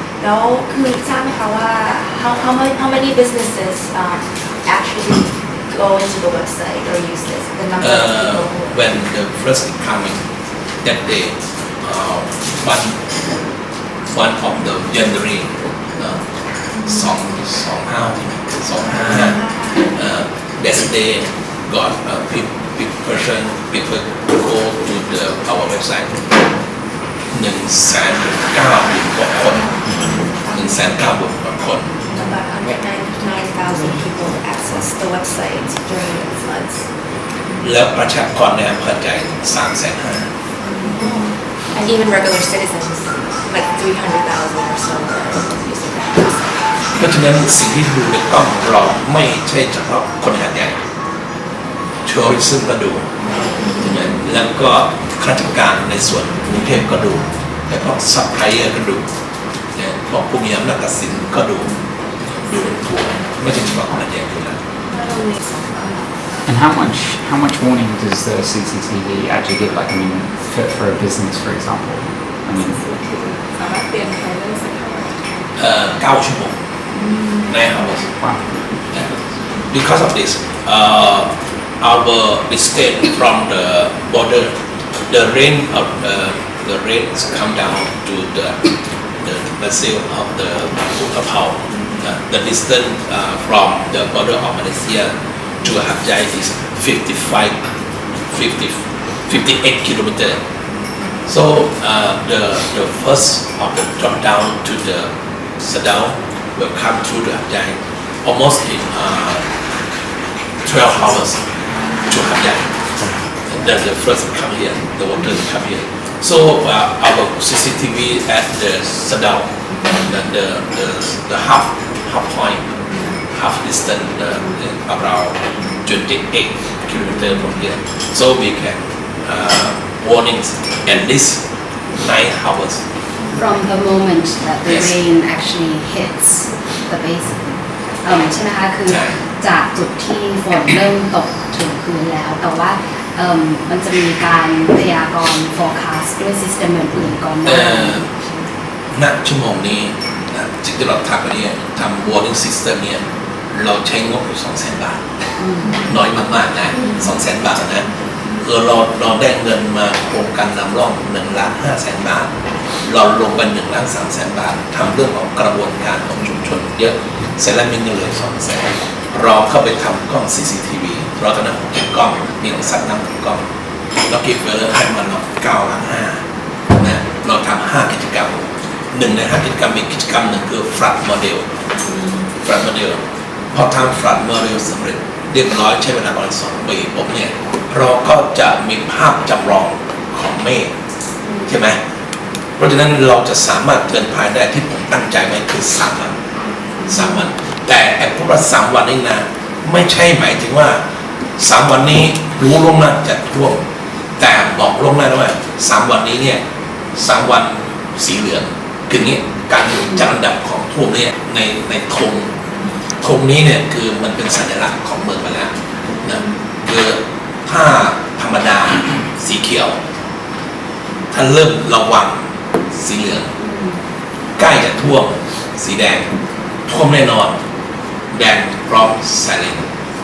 แล้วคือทราบไหมคะว่า uh, how how many how many businesses um, actually go into the website or use this the number of uh, people when the first coming that day, uh, one one of the January สองสองห้าที่สองห้าเอ่อ best day got a big big person people go to the our website. หนึ่งแสนเก้าหมื่นกว่าคนหนึ่งแสนเก้าหมื่นกว่าคน About 199,000 people accessed the website during the floods. And even regular citizens, like 300,000 or so, using เพราะฉะนั้นสิ่งที่ดูในกล้องของเราไม่ใช่เฉพาะคนหาดใหญ่ทัวริซึมก็ดูใช่ไหมแล้วก็ข้าราชการในส่วนกรุงเทพก็ดูแล้วก็ซัพพลายเออร์ก็ดูเนี่ยพวกผู้มีอำนาจตัดสินก็ดูดูทั่วไม่ใช่เฉพาะคนหาดใหญ่ดูนะ And how much how much warning does the CCTV actually give? Like, I mean, for, for a business, for example. I mean, สามารถเปลี่ยนใครได้สักเท่าไหร่เอ่อเก้าชั่วโมง ใน hours. Because of this uh, our mistake from the border the rain of the the rains come down to the the vessel of the Utapao uh, the distance uh, from the border of Malaysia to Hat is 55 50 58 kilometer. So uh, the the first of the drop down to the Sadao will come through the Yai almost in uh, 12 hours to Hat Yai. That's the first come here, the water come here. So uh, our CCTV at the Sadao, the, the, the, the half, half point, half distance, uh, around 28 kilometer from here. So we can uh, warnings at least 9 hours. From the moment that the Yes. rain actually hits the basin เอ่อใช่ไหมคะคือใช่จากจุดที่ฝนเริ่มตกถึงพื้นแล้ว แต่ว่าเอิ่มมันจะมีการพยากรณ์ forecast ด้วย system อื่นๆก่อนหน้าเอ่อณชั่วโมงนี้นะสิ่งที่เราทำกันเนี่ยทำ warning system เนี่ยเราใช้งบอยู่สองแสนบาท น้อยมากๆนะสองแสนบาทนะ คือเราเราได้เงินมาโครงการนำร่องหนึ่งล้านห้าแสนบาท เราลงไปหนึ่งล้านสามแสนบาททำเรื่องของกระบวนการของชุมชนเยอะเสร็จแล้วมีเงินเหลือสองแสนเราเข้าไปทำกล้อง CCTV เราตอนนั้นผมเก็บกล้องมีของสัตว์นั่งกับกล้องเราเก็บเงินให้มันเราเก้าล้านห้านะเราทำห้ากิจกรรมหนึ่งในห้ากิจกรรมมีกิจกรรมหนึ่งคือ flat model flat model พอทำ flat model สำเร็จ เรียบร้อยใช้เวลาประมาณสองปีผมเนี่ยเราก็จะมีภาพจำลองของเมฆใช่ไหมเพราะฉะนั้นเราจะสามารถเตือนภัยได้ที่ผมตั้งใจไว้คือสามวันสามวัน แต่ไอ้พวกว่าสามวันนี่นะไม่ใช่หมายถึงว่าสามวันนี้รู้ล่วงหน้าจะท่วมแต่บอกล่วงหน้าด้วยว่าสามวันนี้เนี่ยสามวันสีเหลืองคืออย่างนี้การจัดอันดับของท่วมเนี่ยในในธง ธงนี้เนี่ยคือมันเป็นสัญลักษณ์ของเมืองมาแล้วนะคือถ้าธรรมดาสีเขียวถ้านเริ่มระวังสีเหลือง ใกล้จะท่วมสีแดง ท่วมแน่นอน แดงพร้อมไซเรน